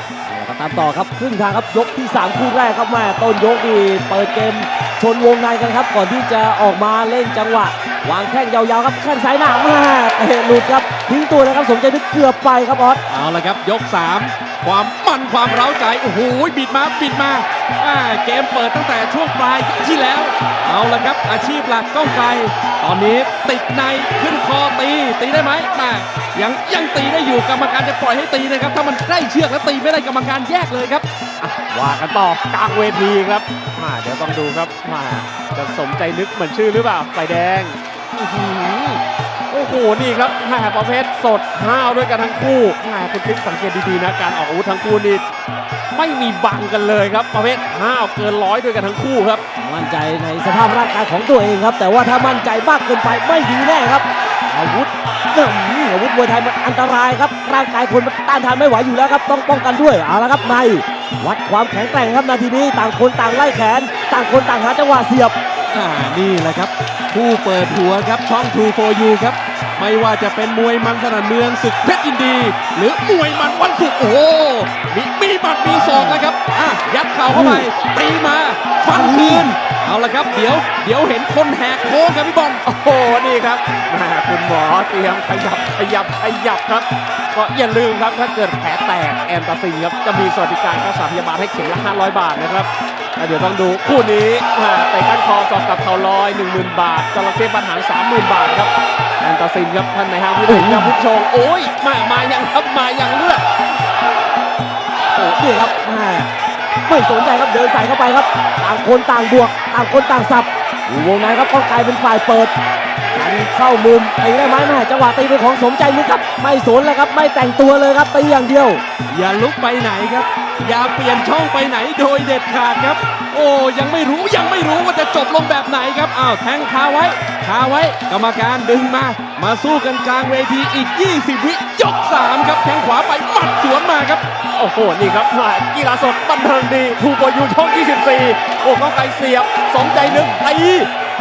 ตามต่อครับครึ่งทางครับยกที่ 3 คู่แรกครับแม่ต้นยกดีเปิดเกมชนวงในกันครับ ก่อนที่จะออกมาเล่นจังหวะ วางแข้งยาวๆครับแข้งซ้ายหน้ามาเตะหลุดครับทิ้งตัวนะครับสมใจนึกเกือบไปครับออสเอาละครับยก 3 ความมันความเร้าใจ โอ้โหบิดมาบิดมาอ่าเกมเปิดตั้งแต่ช่วงปลายที่แล้ว เอาละครับ อาชีพหลักก้องไกล ตอนนี้ติดในขึ้นคอตี ตีได้ไหมมายังยังตีได้อยู่กรรมการจะปล่อยให้ตีนะครับ ถ้ามันใกล้เชือกแล้วตีไม่ได้กรรมการแยกเลยครับว่ากันต่อกลางเวทีครับมาเดี๋ยวต้องดูครับมาจะสมใจนึกเหมือนชื่อหรือเปล่าไฟแดงอื้อหือ โอ้โหนี่ครับแหมประเภทสดห้าวด้วยกันทั้งคู่แหมคุณติ๊กสังเกตดีๆนะการออกอาวุธทั้งคู่นี่ไม่มีบังกันเลยครับ ประเภทห้าวเกินร้อยด้วยกันทั้งคู่ครับ มั่นใจในสภาพร่างกายของตัวเองครับ แต่ว่าถ้ามั่นใจมากเกินไปไม่ดีแน่ครับ อาวุธอื้อหืออาวุธมวยไทยมันอันตรายครับ ร่างกายคนมันต้านทานไม่ไหวอยู่แล้วครับ ต้องป้องกันด้วยเอาละครับในวัดความแข็งแกร่งครับนาทีนี้ต่างคนต่างไล่แขน ต่างคนต่างหาจังหวะเสียบอ่านี่แหละครับผู้เปิดหัวครับช่อง True for You ครับ ไม่ว่าจะเป็นมวยมันสนั่นเมืองศึกเพชรยินดี หรือมวยมันวันศุกร์โอ้โหมีมีบัดมีศอกนะครับอะยัดเข่าเข้าไปตีมาฟันคืนเอาละครับเดี๋ยวเดี๋ยวเห็นคนแหกโค้งครับพี่บอลโอ้โหนี่ครับแหมคุณหมอเตรียมขยับขยับขยับครับก็อย่าลืมครับถ้าเกิดแผลแตกแอนตาซินครับจะมีสวัสดิการค่าสาพยาบาลให้เข็มละ500 บาทนะครับแล้ว เดี๋ยวต้องดูคู่นี้แหมเตะก้านคอสอบกับเข่าลอย 10,000 บาทจระเข้ปัญหาง30,000 บาทครับแอนตาซินครับท่านในห้างผู้เล่นยาพุชงโอ้ยมามายังครับมายังเลือดโอ้นี่ครับแม่ไม่สนใจครับเดินใส่เข้าไปครับต่างคนต่างบวกต่างคนต่างสับอยู่วงในครับก้องไกลเป็นฝ่ายเปิดกันเข้ามุมตีได้ไหมแม่จังหวะตีเป็นของสมใจนึกครับ ไม่สนเลยครับไม่แต่งตัวเลยครับตีอย่างเดียว อย่าลุกไปไหนครับ อย่าเปลี่ยนช่องไปไหนโดยเด็ดขาดครับ โอ้ยังไม่รู้ยังไม่รู้ว่าจะจบลงแบบไหนครับอ้าวแทงคาไว้คาไว้ กรรมการดึงมา มาสู้กันกลางเวทีอีก 20 วิยก 3 ครับแทงขวาไปหมัดสวนมาครับ โอ้โห นี่ครับมากีฬาสดบันเทิงดีทูโกยูช่อง 24 โอ้ก้องไกลเสียบสมใจนึกตี